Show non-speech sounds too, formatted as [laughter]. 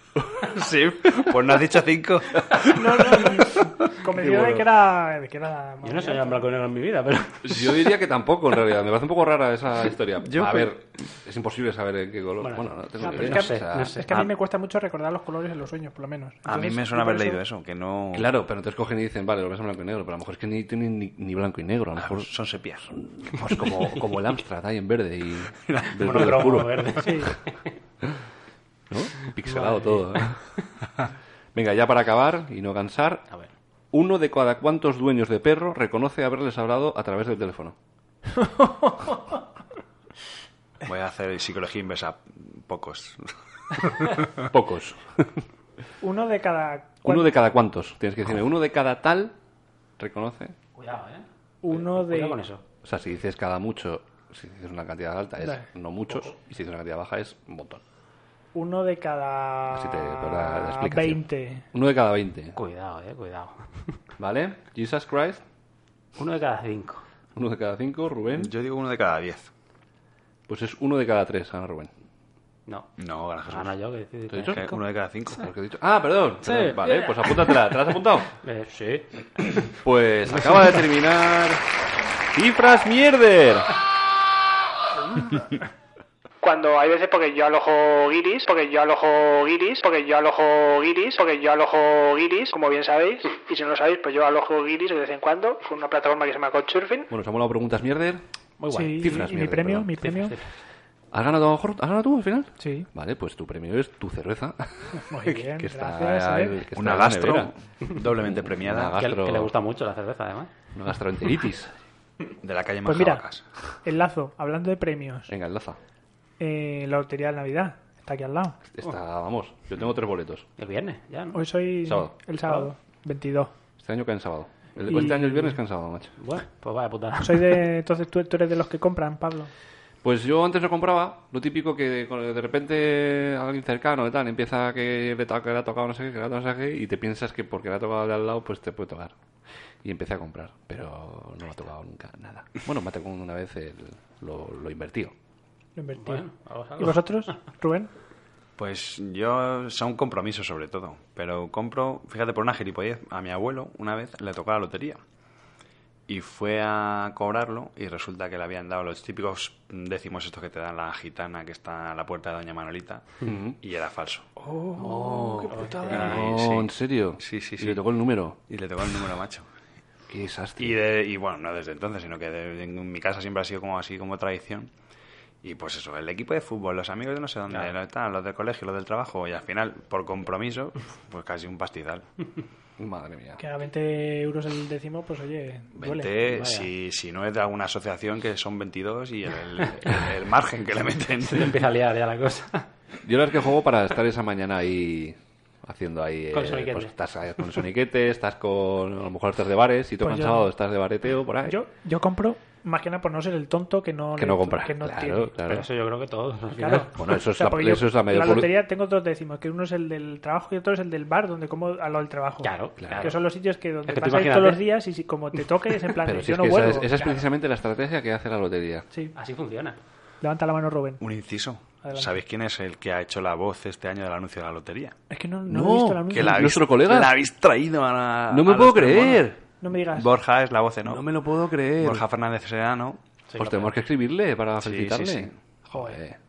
Sí, pues no has dicho 5. No, no, convencido de que era. De que era Yo no soy en blanco y negro en mi vida, pero. Yo diría que tampoco, en realidad. Me parece un poco rara esa historia. Yo a creo- ver, es imposible saber en qué color. Bueno, Bueno, no tengo No, ni pero es idea. que, O sea, no sé. es que a mí Ah. me cuesta mucho recordar los colores en los sueños, por lo menos. A mí Entonces, me suena por haber eso- leído eso, que no. Claro, pero entonces cogen y dicen, vale, lo ves en blanco y negro, pero a lo mejor es que ni tienen ni, ni blanco y negro, a lo mejor Son sepias. pues como, como el Amstrad ahí en verde y del verde Monocromo puro, verde. Sí, ¿no? Pixelado todo. ¿eh? Venga, ya para acabar y no cansar, A ver. uno de cada cuantos dueños de perro reconoce haberles hablado a través del teléfono. Voy a hacer psicología inversa. Pocos. Pocos. uno de cada. Uno de cada cuantos, tienes que decirme. Uno de cada tal reconoce Cuidado, ¿eh? Uno de- Cuidado con eso. O sea, si dices cada mucho, si dices una cantidad alta es Vale. no muchos, y si dices una cantidad baja es un montón. uno de cada. Así te podrá la explicación. 20. Uno de cada 20, Cuidado, eh, cuidado. ¿vale? Jesus Christ, Uno de cada cinco. uno de cada 5, Rubén. Yo digo uno de cada 10. Pues es uno de cada 3, Ana Rubén. Ah. No. No, gana Jesús. Gana yo que decido. ¿Te he dicho? Que Uno de cada 5. Porque he dicho- Ah, perdón. perdón. Vale, pues apúntatela. ¿Te la has apuntado? Eh, sí. [laughs] Pues acaba de terminar... ¡Cifras mierder! Cuando hay veces porque yo alojo guiris, porque yo alojo guiris, porque yo alojo guiris, porque yo alojo guiris, como bien sabéis. Y si no lo sabéis, pues yo alojo guiris de vez en cuando con una plataforma que se llama Couchsurfing. Bueno, os ha molado preguntas mierder. Muy guay. Sí, Cifras, y mi mierda, premio, perdón. mi premio. ¿Has ganado, Jorge? ¿Has ganado tú al final? Sí. Vale, pues tu premio es tu [laughs] cerveza. Muy Que- bien, que está gracias, en- ¿eh? que está Una en la gastro nevera. doblemente premiada Una Que, gastro- que le gusta mucho la cerveza, además. Una [laughs] gastroenteritis. de la calle Pues mira, Majabacas. enlazo, hablando de premios, Venga, enlaza. eh, la lotería de Navidad, está aquí al lado. Oh. Está, vamos, yo tengo tres boletos. El viernes, ya, ¿no? Hoy soy Sábado. el sábado, 22. Este año que han sábado. El, Y- Este año el viernes que han sábado, macho. Bueno, pues vaya putada. Soy de, entonces tú, tú eres de los que compran, Pablo. Pues yo antes no compraba, lo típico que con- de repente alguien cercano y tal empieza que le, to- que le ha tocado no sé qué, que le ha tocado no sé qué, y te piensas que porque le ha tocado de al lado, pues te puede tocar. Y empecé a comprar, pero no me ha tocado nunca nada. Bueno, me ha tocado una vez el- lo, lo invertido. Lo invertí. Bueno, vamos a ¿Y vosotros, [laughs] Rubén? Pues yo son compromisos sobre todo, pero compro, fíjate por una gilipollez, a mi abuelo una vez le tocó la lotería y fue a cobrarlo y resulta que le habían dado los típicos décimos estos que te dan la gitana que está a la puerta de Doña Manolita y era falso. ¡Oh, qué putada. ¿En serio? Sí, sí, Y sí. le tocó el número. Y le tocó el número macho. Qué desastre. Y, de- y bueno, no desde entonces, sino que de- en mi casa siempre ha sido como así, como tradición. Y pues eso, el equipo de fútbol, los amigos de no sé dónde, los, tal, los del colegio, los del trabajo, y al final, por compromiso, pues casi un [laughs] pastizal. Madre mía. Que a 20 euros el décimo, pues oye, duele. 20, vaya. si, si no es de alguna asociación que son 22 y el, el- el- el margen que le [laughs] meten. Empieza a liar ya la cosa. Yo la verdad es que juego para estar esa mañana ahí haciendo ahí... Con soniquete. pues estás ahí con soniquete, estás con... A lo mejor estás de bares, si tocan Pues yo sábado no. estás de bareteo, por ahí. Yo, yo compro más que nada por no ser el tonto que no, que le- no compras. que no claro, tiene. claro. Pero eso yo creo que todos. al final. Claro. Bueno, eso es la- porque yo- eso es la mayor La polu- lotería tengo dos décimos, que uno es el del trabajo y otro es el del bar, donde como a lo del trabajo. Claro, claro. Que son los sitios que donde Es que tú vas a ir imagínate. todos los días y si como te toques, en plan, Pero de, si yo es no que esa vuelvo. es, esa es precisamente la estrategia que hace la lotería. Sí, Así funciona. levanta la mano Rubén. Un inciso. Adelante. ¿Sabéis quién es el que ha hecho la voz este año del anuncio de la lotería? Es que no, no, No, he visto el anuncio. Que la habéis, ¿Nuestro colega? La habéis traído a la- ¡No me a puedo los tres creer! No me digas. monos. Borja es la voz, ¿no? No me lo puedo creer. Borja Fernández Sedano. pues tenemos que escribirle para Sí, felicitarle. sí, sí. Joder.